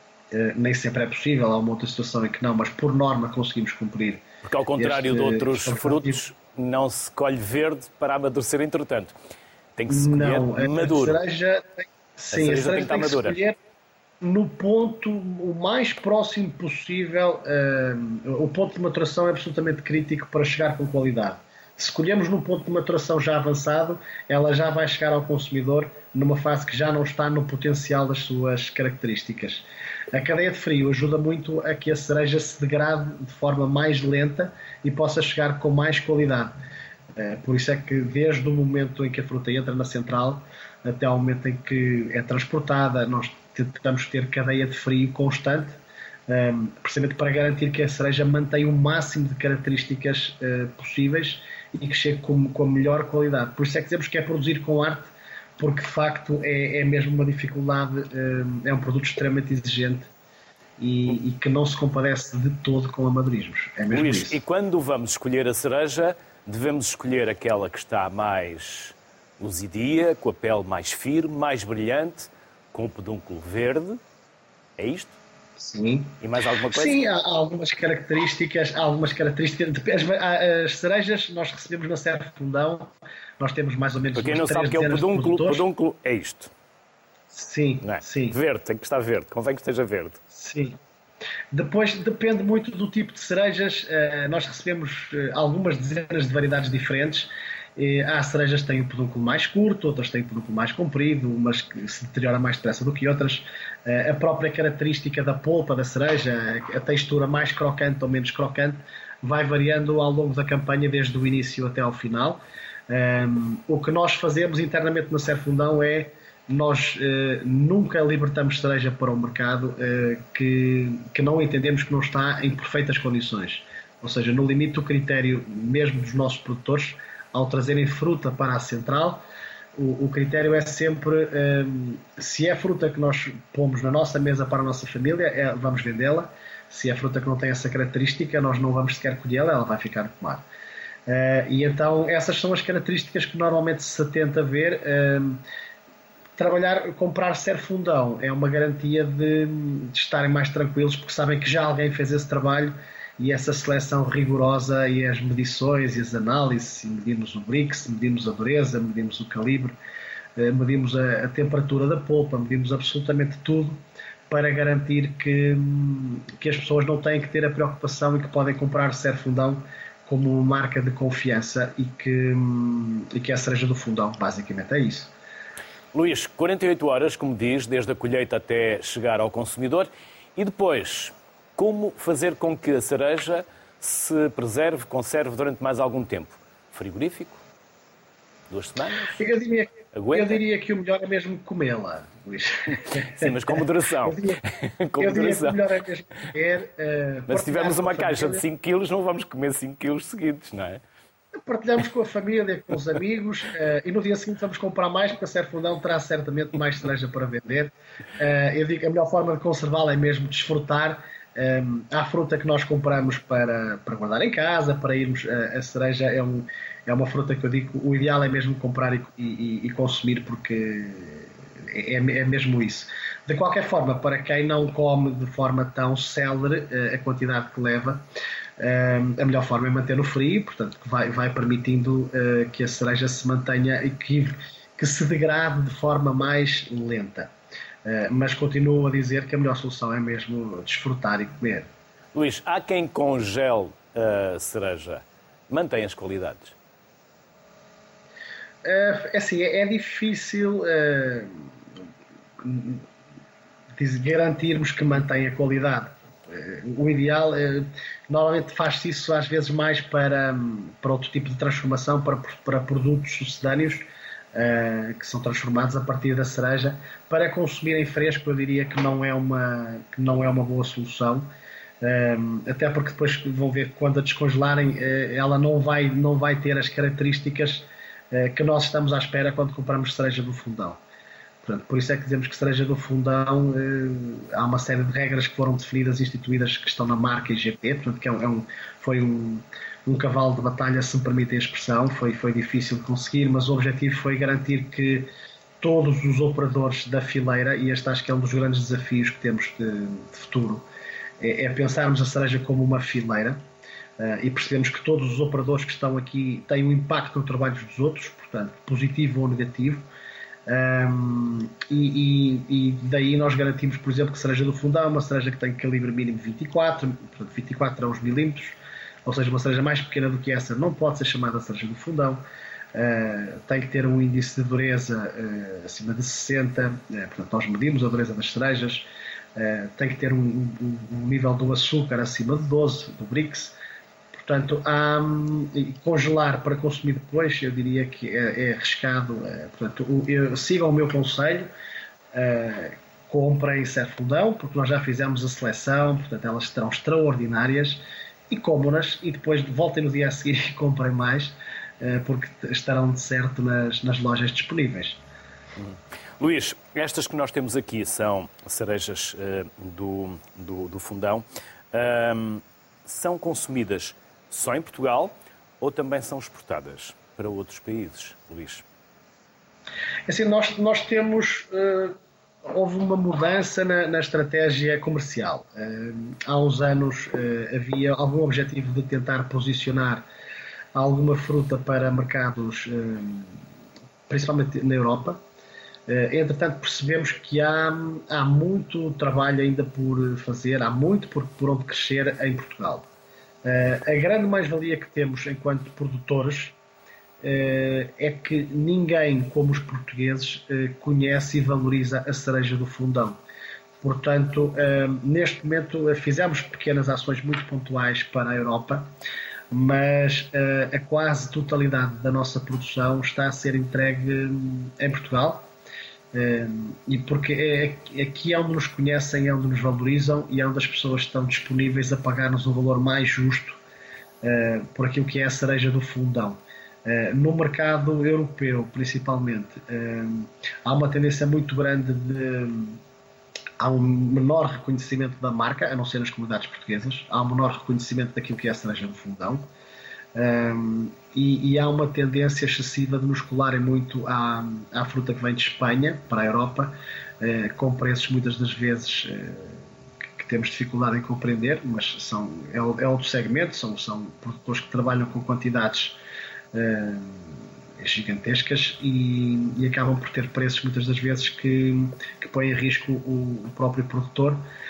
Uh, nem sempre é possível, há uma outra situação em que não, mas por norma conseguimos cumprir. Porque ao contrário este, de outros frutos, não se colhe verde para amadurecer entretanto. Tem que se colher não, maduro. A cereja, tem, sim, a cereja, a cereja tem que estar madura. escolher no ponto o mais próximo possível. Uh, o ponto de maturação é absolutamente crítico para chegar com qualidade. Se escolhemos num ponto de maturação já avançado, ela já vai chegar ao consumidor numa fase que já não está no potencial das suas características. A cadeia de frio ajuda muito a que a cereja se degrade de forma mais lenta e possa chegar com mais qualidade. Eh, por isso é que desde o momento em que a fruta entra na central até ao momento em que é transportada, nós tentamos ter cadeia de frio constante, ehm, precisamente para garantir que a cereja mantém o máximo de características eh, possíveis e que chegue com, com a melhor qualidade. Por isso é que dizemos que é produzir com arte, porque de facto é, é mesmo uma dificuldade, eh, é um produto extremamente exigente e, e, que não se compadece de todo com amadorismos. É mesmo Luís, isso. e quando vamos escolher a cereja, devemos escolher aquela que está mais luzidia, com a pele mais firme, mais brilhante, com o pedúnculo verde. É isto? Sim. E mais alguma coisa? Sim, há algumas características, há algumas características. As, as cerejas nós recebemos na Serra Fundão, nós temos mais ou menos. Para quem não sabe que é o pedúnculo, pedúnculo é isto. Sim, é? sim. Verde, tem que estar verde, convém que esteja verde. Sim. Depois depende muito do tipo de cerejas. Eh, nós recebemos eh, algumas dezenas de variedades diferentes. Há cerejas que têm o pedúnculo mais curto, outras têm o pedúnculo mais comprido, umas que se deteriora mais depressa do que outras. Eh, a própria característica da polpa da cereja, a textura mais crocante ou menos crocante, vai variando ao longo da campanha, desde o início até ao final. Um, o que nós fazemos internamente na Serfundão é nós uh, nunca libertamos cereja para o mercado que, que não entendemos que não está em perfeitas condições. Ou seja, no limite do critério mesmo dos nossos produtores, ao trazerem fruta para a central, o, o critério é sempre um, se é fruta que nós pomos na nossa mesa para a nossa família, é, vamos vendê-la. Se é fruta que não tem essa característica, nós não vamos sequer colhê-la, ela vai ficar no pomar. Uh, e então essas são as características que normalmente se tenta ver. Uh, trabalhar, comprar ser fundão é uma garantia de, de, estarem mais tranquilos porque sabem que já alguém fez esse trabalho e essa seleção rigorosa e as medições e as análises, medimos o BRICS, medimos a dureza, medimos o calibre, uh, medimos a, a temperatura da polpa, medimos absolutamente tudo para garantir que, que as pessoas não têm que ter a preocupação e que podem comprar ser fundão como marca de confiança e que, e que é a cereja do fundão. Basicamente é isso. Luís, 48 horas, como diz, desde a colheita até chegar ao consumidor. E depois, como fazer com que a cereja se preserve, conserve durante mais algum tempo? Frigorífico? Duas semanas? Eu diria, eu diria que o melhor é mesmo comê-la, Luís. Sim, mas com moderação. Eu diria, com eu diria que o melhor é mesmo comer. Uh, mas se tivermos uma caixa de 5 quilos, não vamos comer 5 quilos seguidos, não é? Partilhamos com a família, com os amigos uh, e no dia seguinte vamos comprar mais, porque a Serfundão terá certamente mais cereja para vender. Uh, eu digo que a melhor forma de conservá-la é mesmo desfrutar. Um, há fruta que nós compramos para, para guardar em casa, para irmos. Uh, a cereja é um é uma fruta que eu digo o ideal é mesmo comprar e, e, e consumir porque é, é, mesmo isso. De qualquer forma, para quem não come de forma tão célere eh, a quantidade que leva, a melhor forma é manter no frio, portanto, que vai, vai permitindo eh, que a cereja se mantenha e que, que se degrade de forma mais lenta. Mas continuo a dizer que a melhor solução é mesmo desfrutar e comer. Luís, há quem congele a cereja. Mantém as qualidades? É assim, é, é difícil uh, garantirmos que mantém a qualidade. O ideal, uh, normalmente faz-se isso às vezes mais para, para outro tipo de transformação, para, para produtos sucedâneos que são transformados a partir da cereja. Para consumirem fresco, eu diria que não é uma, que não é uma boa solução. até porque depois vão ver quando a descongelarem, ela não vai, não vai ter as características eh, que nós estamos à espera quando compramos cereja do fundão. Portanto, por isso é que dizemos que cereja do fundão eh, há uma série de regras que foram definidas instituídas que estão na marca IGP, portanto, que é um, é um, foi um, um cavalo de batalha, se me permitem a expressão, foi, foi difícil de conseguir, mas o objetivo foi garantir que todos os operadores da fileira, e este acho que é um dos grandes desafios que temos de, de futuro, é, é pensarmos a cereja como uma fileira, Uh, e percebemos que todos os operadores que estão aqui têm um impacto no trabalho dos outros, portanto, positivo ou negativo. Um, e, e, e, daí nós garantimos, por exemplo, que cereja do fundão, uma cereja que tem calibre mínimo 24, portanto 24 é os milímetros, ou seja, uma cereja mais pequena do que essa não pode ser chamada cereja do fundão. Uh, tem que ter um índice de dureza uh, acima de 60, uh, portanto, nós medimos a dureza das cerejas, tem que ter um, um, um, nível do açúcar acima de 12, do BRICS. Portanto, um, congelar para consumir depois, eu diria que é, é arriscado. portanto, eu, sigam o meu conselho, comprem Serfundão, porque nós já fizemos a seleção, portanto, elas serão extraordinárias, e comam-nas, e depois voltem no dia a seguir e comprem mais eh, porque estarão de certo nas, nas lojas disponíveis. Hum. Luís, estas que nós temos aqui são cerejas uh, do, do, do, fundão. São consumidas só em Portugal ou também são exportadas para outros países, Luís? É assim, nós, nós temos. Uh, houve uma mudança na, na estratégia comercial. Uh, há uns anos havia algum objetivo de tentar posicionar alguma fruta para mercados, eh, principalmente na Europa. Eh, entretanto, percebemos que há, há muito trabalho ainda por fazer, há muito por, por onde crescer em Portugal. Eh, a grande mais-valia que temos enquanto produtores é que ninguém, como os portugueses, conhece e valoriza a cereja do fundão. Portanto, neste momento fizemos pequenas ações muito pontuais para a Europa mas a quase totalidade da nossa produção está a ser entregue hum, em Portugal. E porque é, aqui é onde nos conhecem, é onde nos valorizam e é onde as pessoas estão disponíveis a pagar-nos um valor mais justo por aquilo que é a cereja do fundão. No mercado europeu, principalmente, há uma tendência muito grande de há um menor reconhecimento da marca, a não ser nas comunidades portuguesas, há um menor reconhecimento daquilo que é a cereja do fundão. Um, e, e, há uma tendência excessiva de nos colarem muito à, à fruta que vem de Espanha para a Europa, uh, com preços muitas das vezes que temos dificuldade em compreender, mas são, é, é outro segmento, são, são produtores que trabalham com quantidades gigantescas e, e, acabam por ter preços muitas das vezes que, que põem em risco o, o próprio produtor.